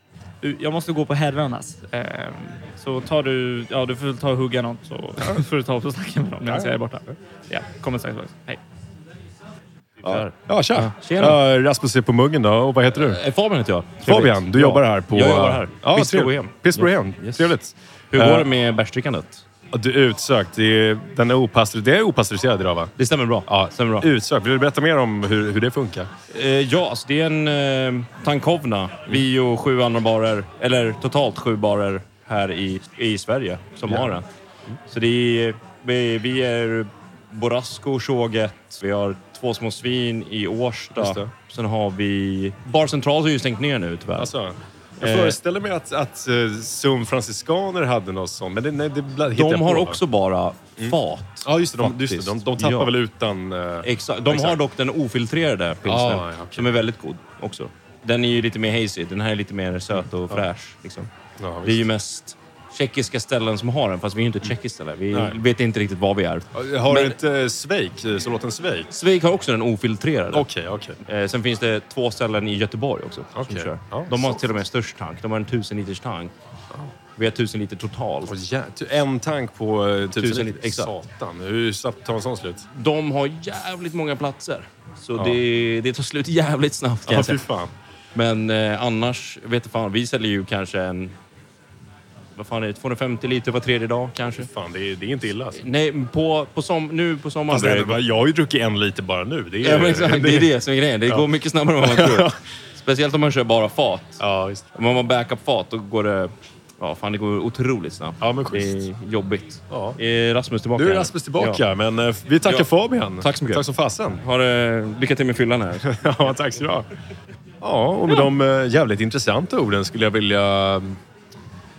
Du, Jag måste gå på herrarnas. Ehm, Så tar du... Ja, du får väl ta och hugga någon så får du ta och snacka med dem medan jag är borta. Ja, kommer strax tillbaka. Hej. Ja, ja tja! Tjena. Ja, Rasmus är på muggen då. Och vad heter du? Eh, Fabian heter jag. Fabian, du Ja. jobbar här på... Jag jobbar här. Ja, Pissprohem. Pissprohem. Yes. Trevligt. Hur går Eh, det med bärsdrickandet? Ja, Du är utsökt. Det är, den är opastor, det är opastöriserad idag va? Det stämmer bra. Ja, stämmer bra. Utsökt. Vill du berätta mer om hur, hur det funkar? Eh, ja, alltså det är en eh, Tankovna. Vi och sju andra barer, eller totalt sju barer här i, i Sverige som har den. Så det är, vi, vi är Borasco, Tjoget, vi har Två små svin i Just Årsta. det. Sen har vi... Bar Central har ju stängt ner nu tyvärr. Alltså, jag Eh. föreställer mig att, att eh, Zoom Franciscaner hade något sånt, men det, nej, det bla- hittar jag de på, Mm. har va? också bara fat. Ja, just det. De, just det, de, de Faktiskt. tappar Ja. väl utan... eh, Exakt. De har dock den ofiltrerade pilsnern, Ah, ja, okej. som är väldigt god också. Den är ju lite mer hazy. Den här är lite mer söt och fräsch. Liksom. Mm. Ja, det är ju visst. mest tjeckiska ställen som har den, fast vi är ju inte ett tjeckiskt ställe. Vi Nej. vet inte riktigt vad vi är. Har Men- du inte eh, Sveik, eh, så låt en Sveik? Sveg har också den ofiltrerade. Okej, okej. Eh, sen finns det två ställen i Göteborg också Okej. som kör. Ja, de har så- till och med störst tank. De har en 1000 liters tank. Vi har 1000 liter totalt. Åh, jä- en tank på eh, Tusen tusen liter, liter. exakt. Satan, hur snabbt tar en sån slut? De har jävligt många platser. Så det, det tar slut jävligt snabbt kan Ja, jag fy säga. fan. Men eh, annars, jag vet inte fan, vi säljer ju kanske en... Vad fan är det? 250 liter var tredje dag kanske? Fan, det, är, det är inte illa. Alltså. Nej, på, på som, nu på sommaren... Fast det är bara- jag har ju druckit en liter bara nu. Det är, ja, men exakt, det är det som är grejen. Det går mycket snabbare än vad man tror. Speciellt om man kör bara fat. Ja, visst. Om man har backup-fat då går det... Ja, fan det går otroligt snabbt. Ja, men det schysst. är jobbigt. Ja. Är Rasmus tillbaka? Nu är eller? Rasmus tillbaka, men eh, vi tackar Ja. Fabian. Tack så mycket. Tack som fasen. Ja. Har, eh, lycka till med fyllan här. ja, tack så du ha. Ja, och med de eh, jävligt intressanta orden skulle jag vilja...